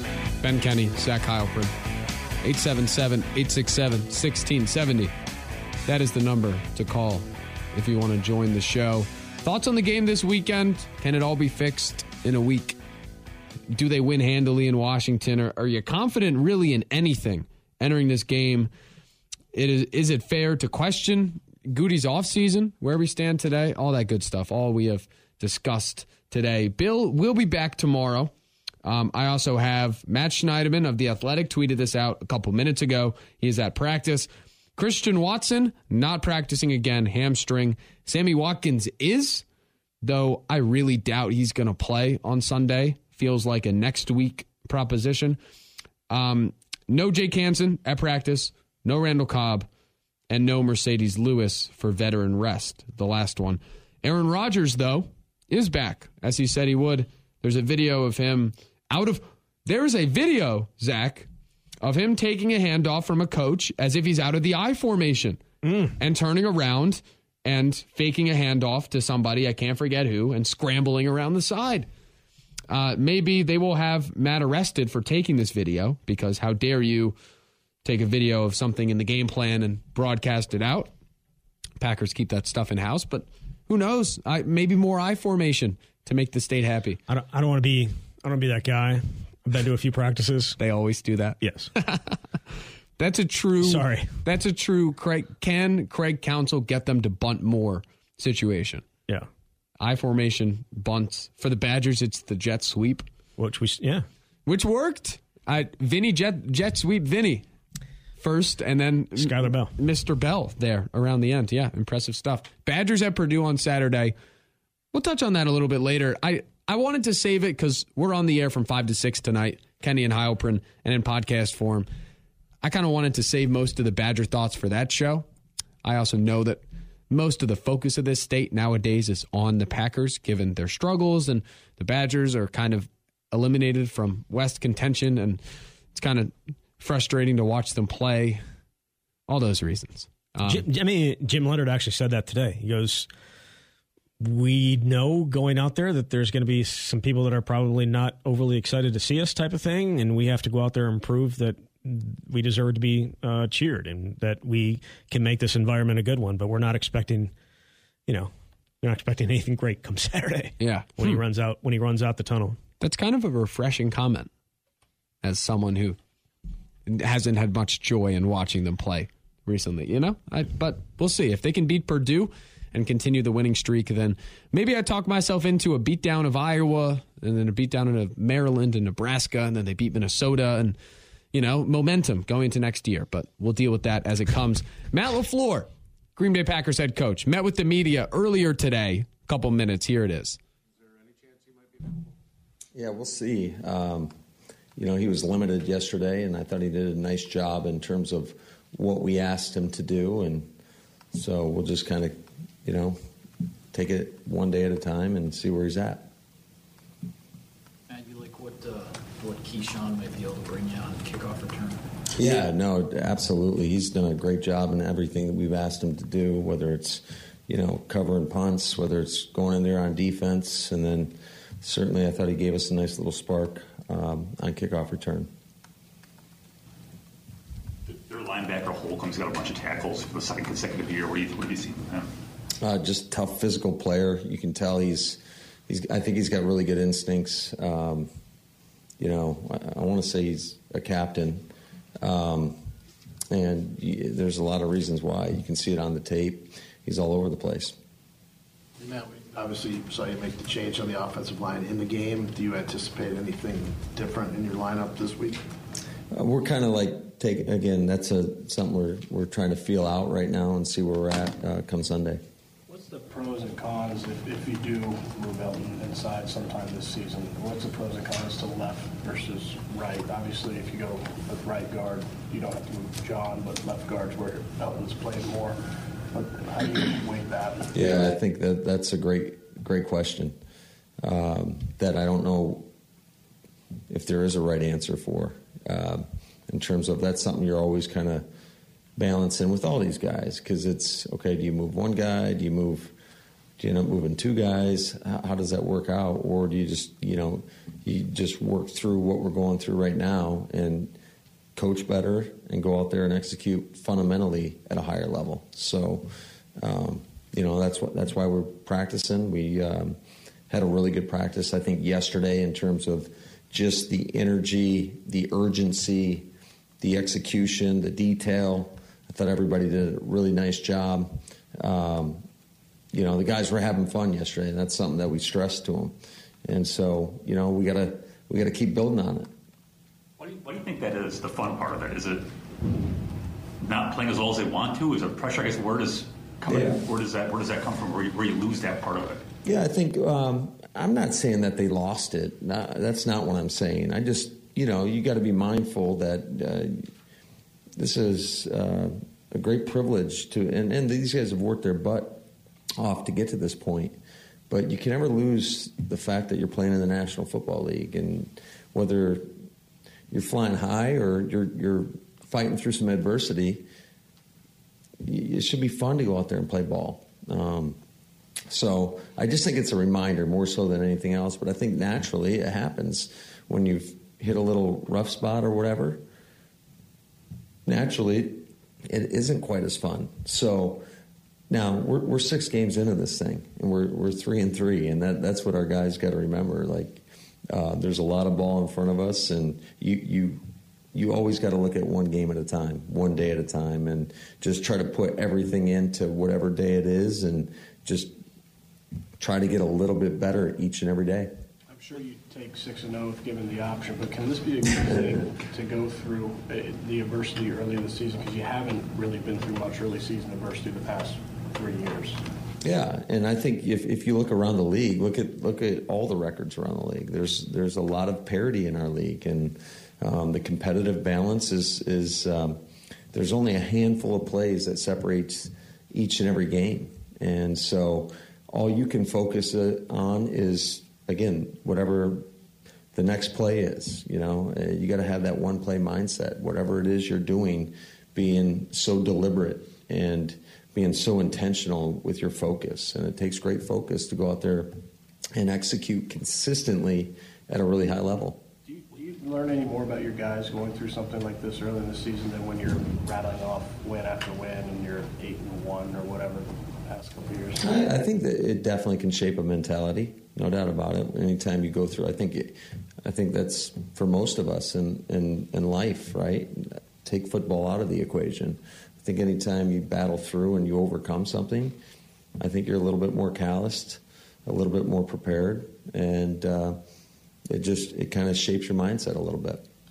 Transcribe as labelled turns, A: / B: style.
A: Ben Kenny, Zach Heilprin. 877 867 1670. That is the number to call if you want to join the show. Thoughts on the game this weekend? Can it all be fixed in a week? Do they win handily in Washington? Or are you confident really in anything entering this game? It is, is it fair to question Goody's offseason, where we stand today? All that good stuff. All we have discussed today. Bill will be back tomorrow. Um, I also have Matt Schneidman of The Athletic tweeted this out a couple minutes ago. He is at practice. Christian Watson not practicing again, hamstring. Sammy Watkins is, though I really doubt he's going to play on Sunday. Feels like a next week proposition. Um, no Jake Hansen at practice, no Randall Cobb, and no Marcedes Lewis for veteran rest. The last one. Aaron Rodgers, though, is back, as he said he would. There's a video of him out of. There is a video, Zach, of him taking a handoff from a coach as if he's out of the I formation and turning around and faking a handoff to somebody, I can't forget who, and scrambling around the side. Uh, maybe they will have Matt arrested for taking this video because how dare you take a video of something in the game plan and broadcast it out? Packers keep that stuff in house, but who knows? I, maybe more I formation to make the state happy.
B: I don't, I don't want to be I don't want to be that guy. I've been to a few practices.
A: They always do that.
B: Yes.
A: That's a true.
B: Sorry.
A: That's a true. Craig can Craig Counsell get them to bunt more situation.
B: yeah.
A: I formation bunts for the Badgers. It's the jet sweep,
B: Which we yeah.
A: which worked. I Vinny jet jet sweep Vinny first, and then
B: Skyler Bell.
A: Mr. Bell there around the end. Yeah, impressive stuff. Badgers at Purdue on Saturday. We'll touch on that a little bit later. I I wanted to save it because we're on the air from five to six tonight, Kenny and Heilprin, and in podcast form. I kind of wanted to save most of the Badger thoughts for that show. I also know that most of the focus of this state nowadays is on the Packers, given their struggles, and the Badgers are kind of eliminated from West contention, and it's kind of frustrating to watch them play. All those reasons. Um,
B: Jim, I mean, Jim Leonhard actually said that today. He goes, "We know going out there that there's going to be some people that are probably not overly excited to see us, type of thing, and we have to go out there and prove that we deserve to be uh, cheered and that we can make this environment a good one. But we're not expecting, you know, we're not expecting anything great come Saturday
A: yeah.
B: when he
A: Hmm.
B: runs out when he runs out the tunnel."
A: That's kind of a refreshing comment as someone who hasn't had much joy in watching them play recently, you know? I, but we'll see. If they can beat Purdue and continue the winning streak, then maybe I talk myself into a beatdown of Iowa and then a beatdown of Maryland and Nebraska, and then they beat Minnesota and, you know, momentum going into next year. But we'll deal with that as it comes. Matt LaFleur, Green Bay Packers head coach, met with the media earlier today. A couple minutes. Here it is.
C: Yeah, we'll see. Um, you know, he was limited yesterday, and I thought he did a nice job in terms of what we asked him to do. And so we'll just kind of, you know, take it one day at a time and see where he's at.
D: Matt, you like what uh, what Keisean might be able to bring you on kickoff return?
C: Yeah, no, absolutely. He's done a great job in everything that we've asked him to do, whether it's, you know, covering punts, whether it's going in there on defense, and then certainly I thought he gave us a nice little spark um, on kickoff return.
E: Their linebacker Holcomb's got a bunch of tackles for the second consecutive year. What do you, what do you see from him?
C: Uh, just tough physical player. You can tell he's he's. I think he's got really good instincts. Um, you know, I, I want to say he's a captain, um, and y there's a lot of reasons why. You can see it on the tape. He's all over the place.
F: Matt, we obviously you saw you make the change on the offensive line in the game. Do you anticipate anything different in your lineup this week?
C: Uh, we're kind of like take again. That's a something we're we're trying to feel out right now and see where we're at uh, come Sunday.
G: What's the pros and cons if, if you do move Elgton inside sometime this season? What's the pros and cons to left versus right? Obviously, if you go with right guard, you don't have to move Jon, but left guard's where Elgton's played more. But how do you weigh that?
C: Yeah, I think that that's a great great question um, that I don't know if there is a right answer for. Um, in terms of that's something you're always kind of balancing with all these guys because it's okay. Do you move one guy? Do you move Do you end up moving two guys? How, how does that work out? Or do you just, you know, you just work through what we're going through right now and coach better and go out there and execute fundamentally at a higher level? So, um, you know, that's what that's why we're practicing. We um, had a really good practice, I think, yesterday in terms of just the energy, the urgency, the execution, the detail. I thought everybody did a really nice job. Um, you know, the guys were having fun yesterday, and that's something that we stressed to them. And so, you know, we gotta we gotta keep building on it.
E: What do you, what do you think that is? The fun part of it is it not playing as well as they want to? Is it pressure? I guess where does come
C: Yeah.
E: where does that where does that come from? Where you, where you lose that part of it?
C: Yeah, I think um, I'm not saying that they lost it. No, that's not what I'm saying. I just, you know, you got to be mindful that uh, this is uh, a great privilege to, and, and these guys have worked their butt off to get to this point. But you can never lose the fact that you're playing in the National Football League, and whether you're flying high or you're you're fighting through some adversity, it should be fun to go out there and play ball. Um, so I just think it's a reminder more so than anything else. But I think naturally it happens when you've hit a little rough spot or whatever. Naturally, it isn't quite as fun. So now we're, we're six games into this thing, and we're we're three and three, and that that's what our guys got to remember. Like uh, there's a lot of ball in front of us, and you you you always got to look at one game at a time, one day at a time, and just try to put everything into whatever day it is, and just try to get a little bit better each and every day.
G: I'm sure you take six and zero if given the option, but can this be a good thing to go through uh, the adversity early in the season because you haven't really been through much early season adversity the past three years?
C: Yeah, and I think if, if you look around the league, look at look at all the records around the league. There's there's a lot of parity in our league, and um, the competitive balance is is um, there's only a handful of plays that separates each and every game, and so all you can focus uh, on is again whatever the next play is. You know, Uh, you got to have that one play mindset. Whatever it is you're doing, being so deliberate and being so intentional with your focus. And it takes great focus to go out there and execute consistently at a really high level.
G: Do you, do you learn any more about your guys going through something like this early in the season than when you're rattling off win after win and you're eight and one or whatever the past couple of years?
C: I, I think that it definitely can shape a mentality, no doubt about it. Anytime you go through, I think, it, I think that's for most of us in, in, in life, right? Take football out of the equation. I think anytime you battle through and you overcome something, I think you're a little bit more calloused, a little bit more prepared, and uh, it just it kind of shapes your mindset a little bit.